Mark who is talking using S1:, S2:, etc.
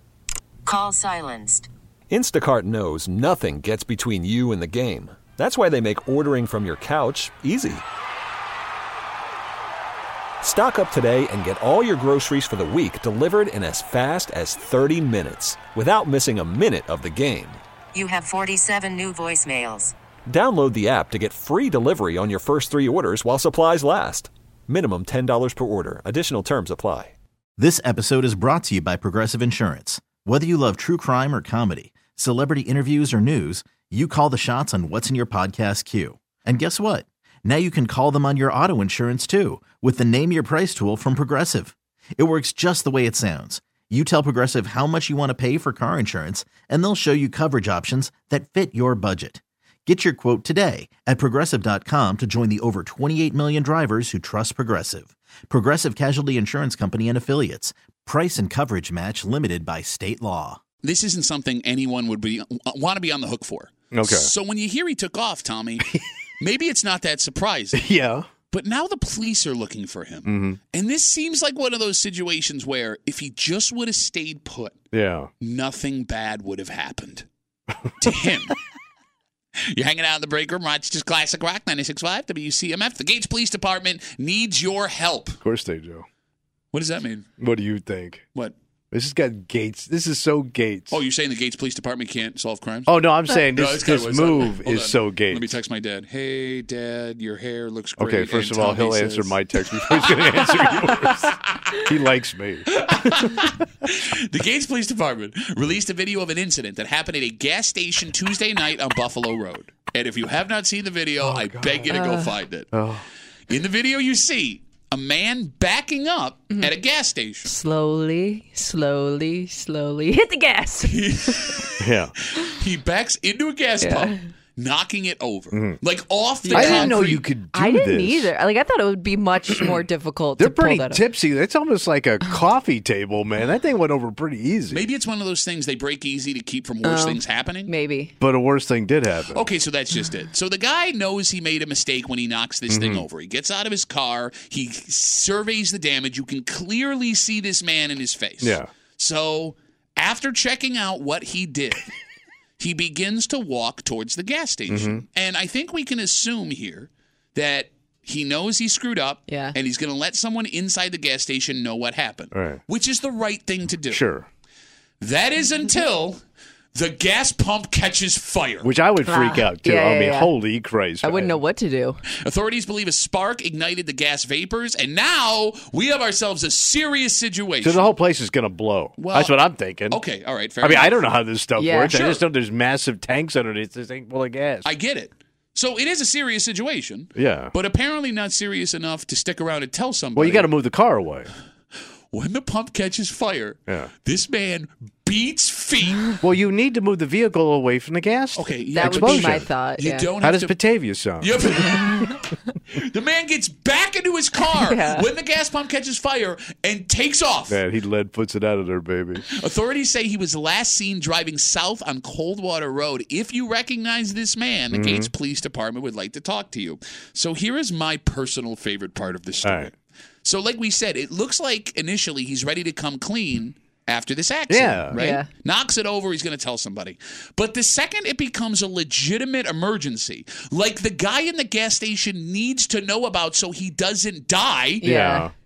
S1: Call silenced.
S2: Instacart knows nothing gets between you and the game. That's why they make ordering from your couch easy. Stock up today and get all your groceries for the week delivered in as fast as 30 minutes without missing a minute of the game.
S1: You have 47 new voicemails.
S2: Download the app to get free delivery on your first three orders while supplies last. Minimum $10 per order. Additional terms apply.
S3: This episode is brought to you by Progressive Insurance. Whether you love true crime or comedy, celebrity interviews or news, you call the shots on what's in your podcast queue. And guess what? Now you can call them on your auto insurance too with the Name Your Price tool from Progressive. It works just the way it sounds. You tell Progressive how much you want to pay for car insurance, and they'll show you coverage options that fit your budget. Get your quote today at progressive.com to join the over 28 million drivers who trust Progressive. Progressive Casualty Insurance Company and Affiliates. Price and coverage match limited by state law.
S4: This isn't something anyone would be want to be on the hook for.
S5: Okay.
S4: So when you hear he took off, Tommy, maybe it's not that surprising.
S5: Yeah.
S4: But now the police are looking for him. And this seems like one of those situations where if he just would have stayed put,
S5: Yeah.
S4: nothing bad would have happened to him. You're hanging out in the break room, Rochester's Classic Rock 965 WCMF. The Gates Police Department needs your help.
S5: Of course they do.
S4: What does that mean?
S5: What do you think?
S4: What?
S5: This has got Gates. This is so Gates.
S4: Oh, you're saying the Gates Police Department can't solve crimes?
S5: Oh, no, I'm saying
S4: No,
S5: this,
S4: that's kinda
S5: this
S4: what it sounded
S5: move
S4: like. Hold
S5: is
S4: on.
S5: so
S4: Let me
S5: Gates.
S4: text my dad. Hey, dad, your hair looks great.
S5: Okay, first
S4: And
S5: of all,
S4: Tommy
S5: he'll
S4: says-
S5: answer my text before he's going to answer yours. he likes me.
S4: The Gates Police Department released a video of an incident that happened at a gas station Tuesday night on Buffalo Road. And if you have not seen the video, I beg you to go find it.
S5: Oh.
S4: In the video, you see a man backing up
S5: Mm-hmm.
S4: at a gas station.
S6: Slowly, slowly, slowly. Hit the gas.
S5: Yeah.
S4: He backs into a gas pump, knocking it over,
S5: Mm-hmm.
S4: like off the.
S5: I didn't know
S4: concrete.
S5: you could do
S6: I didn't
S5: this.
S6: either. Like I thought it would be much more difficult
S5: They're
S6: to pull
S5: pretty
S6: that off.
S5: tipsy. That's almost like a coffee table, man. That thing went over pretty easy.
S4: Maybe it's one of those things they break easy to keep from worse things happening.
S6: Maybe.
S5: But a worse thing did happen.
S4: Okay, so that's just it. So the guy knows he made a mistake when he knocks this
S5: Mm-hmm.
S4: thing over. He gets out of his car, he surveys the damage. You can clearly see this man in his face.
S5: Yeah.
S4: So after checking out what he did, he begins to walk towards the gas station.
S5: Mm-hmm.
S4: And I think we can assume here that he knows he screwed up
S6: Yeah.
S4: and he's going to let someone inside the gas station know what happened,
S5: Right.
S4: which is the right thing to do.
S5: Sure.
S4: That is until the gas pump catches fire.
S5: Which I would freak
S6: Ah.
S5: out too.
S6: Yeah,
S5: I
S6: yeah,
S5: mean,
S6: yeah.
S5: holy Christ.
S6: I wouldn't know
S5: man.
S6: what to do.
S4: Authorities believe a spark ignited the gas vapors, and now we have ourselves a serious situation.
S5: So the whole place is going to blow.
S4: Well-
S5: That's what I'm thinking.
S4: okay, all right, fair
S5: I mean,
S4: enough.
S5: I don't know how this stuff
S6: Yeah.
S5: works.
S4: Sure.
S5: I just know there's massive tanks underneath this thing full of gas.
S4: I get it. So it is a serious situation,
S5: yeah.
S4: but apparently not serious enough to stick around and tell somebody.
S5: well, you got to move the car away.
S4: When the pump catches fire,
S5: Yeah.
S4: this man beats feet.
S5: Well, you need to move the vehicle away from the gas.
S4: Okay, you-
S6: That
S5: Explosion.
S6: would be my thought.
S4: You
S6: yeah.
S4: don't
S5: How
S4: have
S5: does
S4: to.
S5: Batavia sound?
S4: Yep. the man gets back into his car
S6: Yeah.
S4: when the gas pump catches fire and takes off.
S5: Man, he lead puts it out of there, baby.
S4: Authorities say he was last seen driving south on Coldwater Road. If you recognize this man,
S5: Mm-hmm.
S4: the Gates Police Department would like to talk to you. So here is my personal favorite part of this story.
S5: All right.
S4: So, like we said, it looks like initially he's ready to come clean after this accident,
S5: Yeah.
S4: right?
S6: Yeah.
S4: Knocks it over, he's going to tell somebody. But the second it becomes a legitimate emergency, like the guy in the gas station needs to know about so he doesn't die,
S6: Yeah.